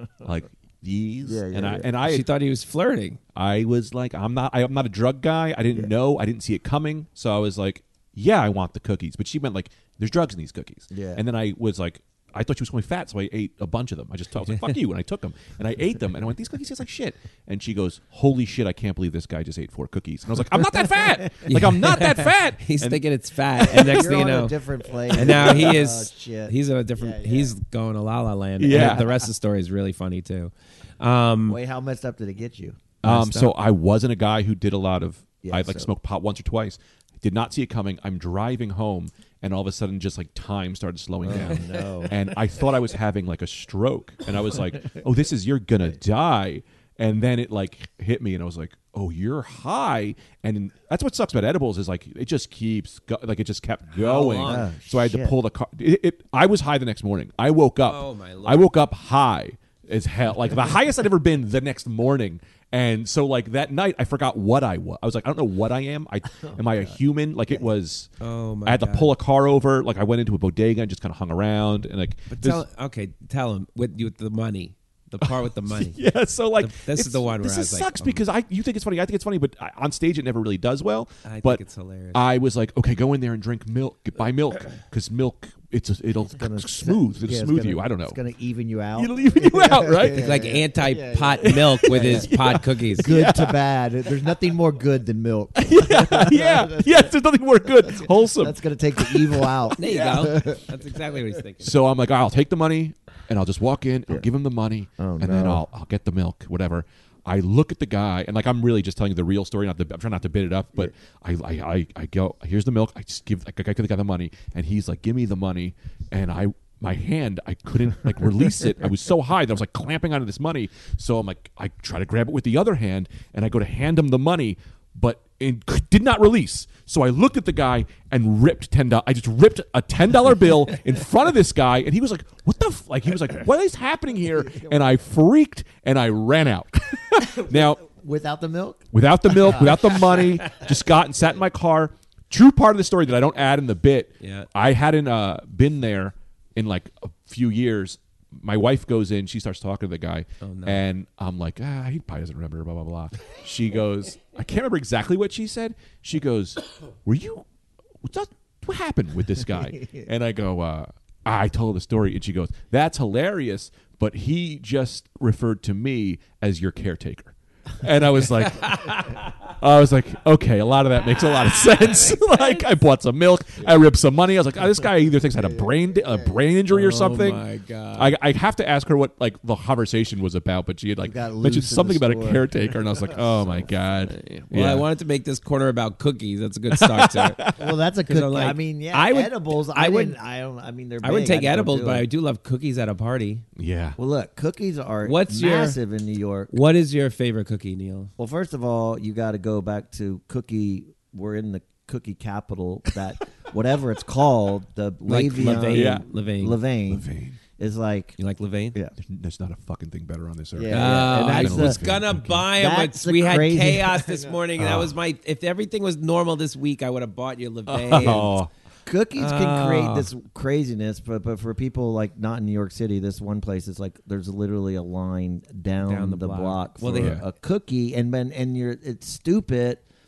like these? Yeah, and yeah, I yeah. and I she thought he was flirting. I was like, I'm not. I, I'm not a drug guy. I didn't know. I didn't see it coming. So I was like, Yeah, I want the cookies. But she meant like, There's drugs in these cookies. Yeah. And then I was like, I thought she was calling me fat, so I ate a bunch of them. I just thought, I was like, fuck you. And I took them and I ate them. And I went, these cookies taste like shit. And she goes, holy shit, I can't believe this guy just ate four cookies. And I was like, I'm not that fat. Like, I'm not that fat. He's and thinking it's fat, and next You're thing you on know, a different plane. and now he Oh, is shit. he's on a different Yeah, yeah. he's going to la la land Yeah. and the rest of the story is really funny too um Wait, how messed up did it get you? Um, so I wasn't a guy who did a lot of. Yeah, I like so- smoked pot once or twice. Did not see it coming. I'm driving home, and all of a sudden, just like time started slowing down. no. And I thought I was having like a stroke, and I was like, "Oh, this is you're gonna die." And then it like hit me, and I was like, "Oh, you're high." And that's what sucks about edibles is like it just keeps go- like it just kept going. long? Oh, so I had to shit. pull the car. It, it, I was high the next morning. I woke up. Oh, my Lord. I woke up high as hell, like the highest I'd ever been the next morning. And so, like that night, I forgot what I was. I was like, I don't know what I am. I am I a human? Like it was. Oh, my I had to God. pull a car over. Like I went into a bodega and just kind of hung around and like. but this- tell okay tell him with you with the money the part with the money yeah, so like The- this is it's- the one where this I is was like, sucks um, because I you think it's funny, I think it's funny, but I, on stage it never really does well. I think but it's hilarious. I was like, okay, go in there and drink milk, buy milk because milk it's a, it'll smooth, it'll Yeah, it's smooth gonna- you. I don't know. It's gonna even you out. It'll even you out, right? Yeah, like yeah, yeah. anti pot milk with his pot cookies good to bad. There's nothing more good than milk. yeah, yeah, yes. There's nothing more good, wholesome. That's gonna take the evil out. there you go that's exactly what he's thinking So I'm like, I'll take the money and I'll just walk in, I'll give him the money, Oh, and then no. I'll, I'll get the milk, whatever. I look at the guy, and like I'm really just telling you the real story. Not the, I'm trying not to bid it up, but I, I, I, I go. Here's the milk. I just give. Like, I give the guy the money, and he's like, "Give me the money," and I, my hand, I couldn't like release it. I was so high that I was like clamping onto this money. So I'm like, I try to grab it with the other hand, and I go to hand him the money, but and did not release. So I looked at the guy and ripped ten dollars. I just ripped a ten dollar bill in front of this guy, and he was like, "What the?" F-? Like he was like, "What is happening here?" And I freaked and I ran out. now, Without the milk, without the milk, without the money, just got and sat in my car. True part of the story that I don't add in the bit. Yeah. I hadn't uh, been there in like a few years. My wife goes in, she starts talking to the guy, and I'm like, ah, he probably doesn't remember, blah blah blah. She goes, I can't remember exactly what she said. She goes, were you? What, the- what happened with this guy? and I go, uh, I told the story, and she goes, that's hilarious, but he just referred to me as your caretaker. And I was like, I was like, okay, a lot of that makes a lot of sense. like, I bought some milk, I ripped some money. I was like, oh, this guy either thinks I had a brain di- a brain injury or something. Oh my God. I, I have to ask her what like the conversation was about, but she had like You got mentioned loose in something the about a store. caretaker, and I was like, oh my god. well Yeah. i wanted to make this corner about cookies that's a good start to it well, that's a 'Cause good. I'm like, I mean, yeah, I would- edibles. I, I would- wouldn't. I don't. I mean, they're. i wouldn't take big. just don't edibles do but it. i do love cookies at a party yeah. Well, look, cookies are What's your- massive in New York. what is your favorite cookie neil Well, first of all, you got to go back to cookie. We're in the cookie capital. That whatever it's called, the Like Levian, Levain, Yeah. Levain. Levain Levain. is like you like levain yeah. There's not a fucking thing better on this earth. Yeah. Oh, and I that's was the- gonna buy them, but that's the we had crazy- chaos this morning, and that was Uh-huh. my. If everything was normal this week, I would have bought your Levain. Oh, Cookies can Oh. create this craziness, but but for people like not in New York City, this one place is like there's literally a line down, Down the the, block. block, Well, for they- a cookie, and then and you're it's stupid